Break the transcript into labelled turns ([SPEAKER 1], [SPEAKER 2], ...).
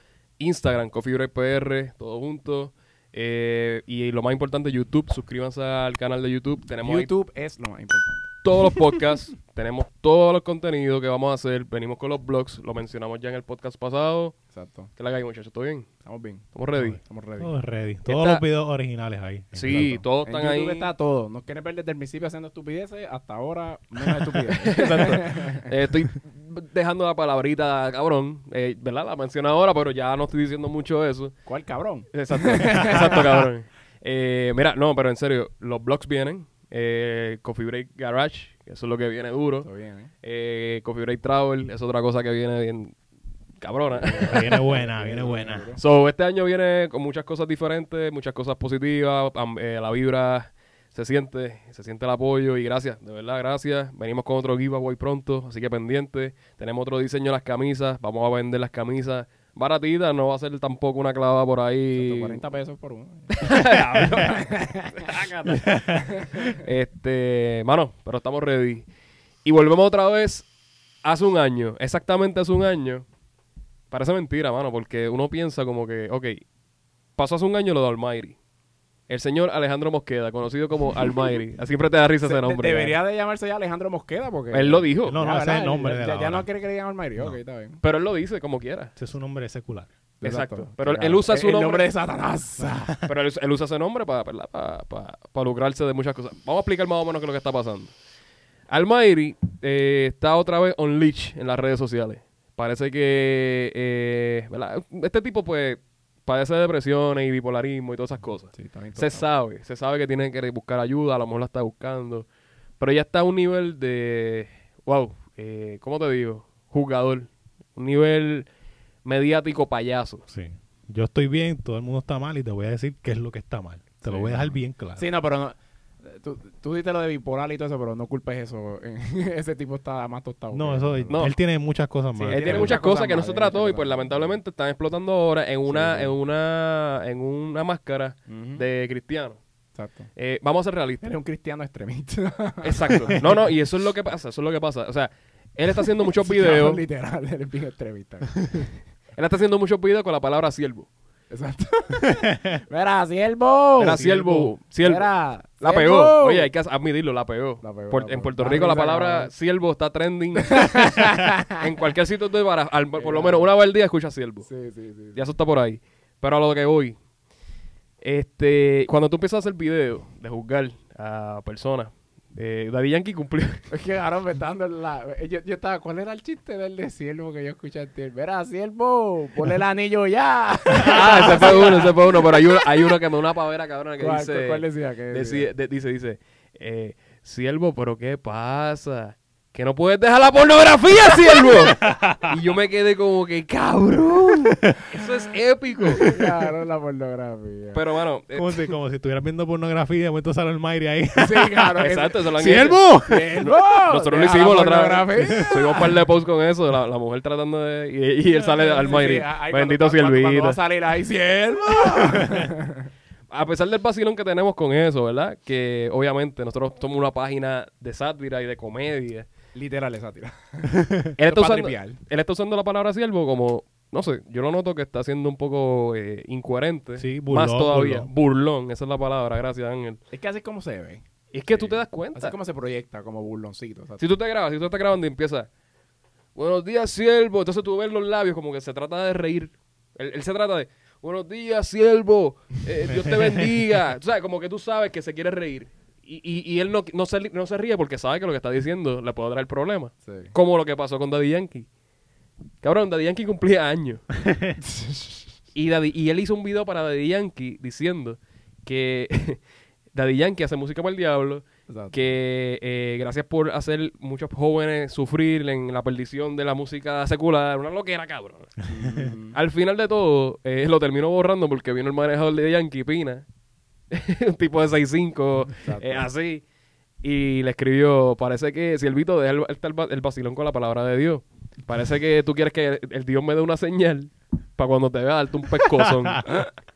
[SPEAKER 1] Instagram, Coffee Break PR todo junto. Eh, y lo más importante, YouTube. Suscríbanse al canal de YouTube. Tenemos ahí
[SPEAKER 2] YouTube es lo más importante.
[SPEAKER 1] todos los podcasts, tenemos todos los contenidos que vamos a hacer. Venimos con los blogs, lo mencionamos ya en el podcast pasado.
[SPEAKER 2] Exacto.
[SPEAKER 1] ¿Qué la hay, muchachos? ¿Todo bien?
[SPEAKER 2] Estamos bien.
[SPEAKER 1] ¿Estamos ready?
[SPEAKER 2] Estamos ready.
[SPEAKER 3] Todo ready. Todos
[SPEAKER 1] Está-
[SPEAKER 3] los videos originales ahí.
[SPEAKER 1] Sí,
[SPEAKER 3] Exacto.
[SPEAKER 1] todos
[SPEAKER 2] En
[SPEAKER 1] están
[SPEAKER 2] YouTube
[SPEAKER 1] ahí.
[SPEAKER 2] está todo. Nos quieren ver desde el principio haciendo estupideces hasta ahora menos estupideces.
[SPEAKER 1] Eh, estoy dejando la palabrita, cabrón. Eh, ¿Verdad? La menciono ahora, pero ya no estoy diciendo mucho de eso.
[SPEAKER 2] ¿Cuál cabrón?
[SPEAKER 1] Exacto, exacto, cabrón. Eh, mira, no, pero en serio, los blogs vienen. Eh, Coffee Break Garage, eso es lo que viene duro.
[SPEAKER 2] Todo bien, ¿eh?
[SPEAKER 1] Eh, Coffee Break Travel, es otra cosa que viene bien cabrona.
[SPEAKER 3] Viene buena, viene buena.
[SPEAKER 1] So, este año viene con muchas cosas diferentes, muchas cosas positivas, am- eh, la vibra se siente, se siente el apoyo y gracias, de verdad, gracias. Venimos con otro giveaway pronto, así que pendiente. Tenemos otro diseño de las camisas, vamos a vender las camisas baratitas, no va a ser tampoco una clava por ahí.
[SPEAKER 2] Exacto, 40 pesos por uno.
[SPEAKER 1] Este, mano, pero estamos ready. Y volvemos otra vez hace un año, exactamente hace un año. Parece mentira, mano, porque uno piensa como que, ok, pasó hace un año lo de Almighty. El señor Alejandro Mosqueda, conocido como Almighty. Siempre te da risa ese
[SPEAKER 2] De-
[SPEAKER 1] nombre.
[SPEAKER 2] Debería de llamarse ya Alejandro Mosqueda porque...
[SPEAKER 1] Él lo dijo,
[SPEAKER 3] No,
[SPEAKER 2] Ya,
[SPEAKER 3] no, ese es
[SPEAKER 2] ¿verdad?
[SPEAKER 3] el nombre de
[SPEAKER 2] Ya,
[SPEAKER 3] la
[SPEAKER 2] ya no
[SPEAKER 3] hora.
[SPEAKER 2] quiere que le llamen Mario. Ok, está bien.
[SPEAKER 1] pero él lo dice como quiera.
[SPEAKER 3] Ese es un nombre secular.
[SPEAKER 1] Exacto. Pero él usa su
[SPEAKER 2] el
[SPEAKER 1] nombre-
[SPEAKER 2] de Satanás.
[SPEAKER 1] Pero él, él usa ese nombre para, para, lucrarse de muchas cosas. Vamos a explicar más o menos qué es lo que está pasando. Almighty eh, está otra vez on leash en las redes sociales. Parece que eh, ¿verdad? este tipo pues padece de depresiones y bipolarismo y todas esas cosas.
[SPEAKER 2] Sí, está bien.
[SPEAKER 1] Se sabe, se sabe que tiene que buscar ayuda, a lo mejor la está buscando. Pero ya está a un nivel de, wow, eh, ¿cómo te digo? Jugador. Un nivel mediático payaso.
[SPEAKER 3] Sí. Yo estoy bien, todo el mundo está mal y te voy a decir qué es lo que está mal. Te lo
[SPEAKER 2] Sí,
[SPEAKER 3] voy a dejar
[SPEAKER 2] no.
[SPEAKER 3] bien claro.
[SPEAKER 2] Sí, no, pero no... Tú, tú diste lo de bipolar y todo eso, pero no culpes eso. Ese tipo está más tostado.
[SPEAKER 3] No,
[SPEAKER 2] que-
[SPEAKER 3] eso
[SPEAKER 1] No.
[SPEAKER 3] él tiene muchas cosas Eh,
[SPEAKER 2] Sí,
[SPEAKER 1] Él
[SPEAKER 3] más.
[SPEAKER 1] tiene
[SPEAKER 2] Ah, Tiene
[SPEAKER 1] muchas
[SPEAKER 2] muchas
[SPEAKER 1] cosas
[SPEAKER 2] cosas
[SPEAKER 1] que no
[SPEAKER 2] malas,
[SPEAKER 1] se
[SPEAKER 2] tiene
[SPEAKER 1] trató y pues
[SPEAKER 2] muchas cosas malas.
[SPEAKER 1] lamentablemente están explotando ahora en una,
[SPEAKER 2] Sí, sí.
[SPEAKER 1] en una, en una máscara
[SPEAKER 2] Ujú.
[SPEAKER 1] de cristiano.
[SPEAKER 2] Exacto.
[SPEAKER 1] Eh, vamos a ser realistas.
[SPEAKER 2] Eres un cristiano extremista.
[SPEAKER 1] Exacto. No, no, y eso es lo que pasa, eso es lo que pasa. O sea, él está haciendo muchos
[SPEAKER 2] Claro,
[SPEAKER 1] videos,
[SPEAKER 2] Literal, eres bien extremista.
[SPEAKER 1] él está haciendo muchos videos con la palabra siervo.
[SPEAKER 2] Exacto. Mira, Oh, siervo.
[SPEAKER 1] Era siervo, siervo.
[SPEAKER 2] Mira,
[SPEAKER 1] La
[SPEAKER 2] siervo.
[SPEAKER 1] pegó. Oye, hay que admitirlo, la pegó.
[SPEAKER 2] La pegó,
[SPEAKER 1] Por-
[SPEAKER 2] la
[SPEAKER 1] en
[SPEAKER 2] pegó.
[SPEAKER 1] Puerto
[SPEAKER 2] Da
[SPEAKER 1] Rico la
[SPEAKER 2] risa,
[SPEAKER 1] palabra
[SPEAKER 2] cabrón.
[SPEAKER 1] siervo está trending. en cualquier sitio de para, al- por lo
[SPEAKER 2] Sí,
[SPEAKER 1] menos una vez al día escucha siervo.
[SPEAKER 2] Sí, sí, sí.
[SPEAKER 1] Ya eso está por ahí. Pero a lo que voy. Este, cuando tú empiezas a hacer video de juzgar a personas, eh, Daddy Yankee cumplió.
[SPEAKER 2] Es que ahora me está dando la... eh, Yo, yo estaba... ¿Cuál era el chiste del de siervo que yo escuché antes? Mira, siervo, ponle el anillo ya.
[SPEAKER 1] ah, ese fue uno, ese fue uno. Pero hay uno, hay uno que me da una pavera cabrona que
[SPEAKER 2] ¿Cuál,
[SPEAKER 1] dice,
[SPEAKER 2] cuál decía? ¿Qué
[SPEAKER 1] decía- de- dice, dice, eh, siervo, pero ¿qué pasa? Que no puedes dejar la pornografía, siervo. y yo me quedé como que, cabrón, eso es épico.
[SPEAKER 2] Claro, la pornografía.
[SPEAKER 1] Pero bueno, eh,
[SPEAKER 3] Como si, como si estuvieras viendo pornografía y de momento sale el Mayri ahí.
[SPEAKER 2] Sí, claro. es-
[SPEAKER 1] exacto, eso lo han hecho.
[SPEAKER 3] ¡Siervo!
[SPEAKER 2] ¡Siervo!
[SPEAKER 1] Nosotros lo
[SPEAKER 2] deja
[SPEAKER 1] hicimos la otra vez.
[SPEAKER 2] pornografía.
[SPEAKER 1] Subimos un par de posts con eso, la, la mujer tratando de. Y, y él sale al Mayri.
[SPEAKER 2] Sí, ahí cuando-
[SPEAKER 1] Bendito
[SPEAKER 2] cuando- Cuando va a
[SPEAKER 1] siervito.
[SPEAKER 2] salir ahí, siervo.
[SPEAKER 1] A pesar del vacilón que tenemos con eso, ¿verdad? Que obviamente nosotros somos una página de sátira y de comedia.
[SPEAKER 2] Literal, esa tira.
[SPEAKER 1] Él está,
[SPEAKER 2] pa'
[SPEAKER 1] usando,
[SPEAKER 2] tripear.
[SPEAKER 1] él está usando la palabra siervo como. No sé, yo lo noto que está siendo un poco eh, incoherente.
[SPEAKER 3] Sí, burlón,
[SPEAKER 1] Más todavía. Burlón.
[SPEAKER 3] burlón.
[SPEAKER 1] esa es la palabra, gracias Ángel.
[SPEAKER 2] Es que así es como se ve.
[SPEAKER 1] Es que
[SPEAKER 2] Sí.
[SPEAKER 1] tú te das
[SPEAKER 2] Así
[SPEAKER 1] cuenta.
[SPEAKER 2] es como se proyecta, como burloncito. exacto.
[SPEAKER 1] Si tú te grabas, si tú estás grabando y empieza, buenos días, siervo. Entonces tú ves los labios como que se trata de reír. Él, él se trata de, buenos días, siervo. eh, Dios te bendiga. o sea, como que tú sabes que se quiere reír. Y, y- y él no, no, se, no se ríe porque sabe que lo que está diciendo le puede traer problemas.
[SPEAKER 2] Sí.
[SPEAKER 1] Como lo que pasó con Daddy Yankee. Cabrón, Daddy Yankee cumplía años. y, Daddy- y él hizo un video para Daddy Yankee diciendo que Daddy Yankee hace música para el diablo
[SPEAKER 2] Exacto.
[SPEAKER 1] que eh, gracias por hacer muchos jóvenes sufrir en la perdición de la música secular, una loquera, cabrón.
[SPEAKER 2] Mm.
[SPEAKER 1] Al final de todo, eh, lo terminó borrando porque vino el manejador de Yankee Pina, un tipo de 6'5,
[SPEAKER 2] Exacto.
[SPEAKER 1] eh, así, Y le escribió, parece que, Silvito, deja el, el, el vacilón con la palabra de Dios. Parece que tú quieres que el, el Dios me dé una señal para cuando te vea darte un pescozón.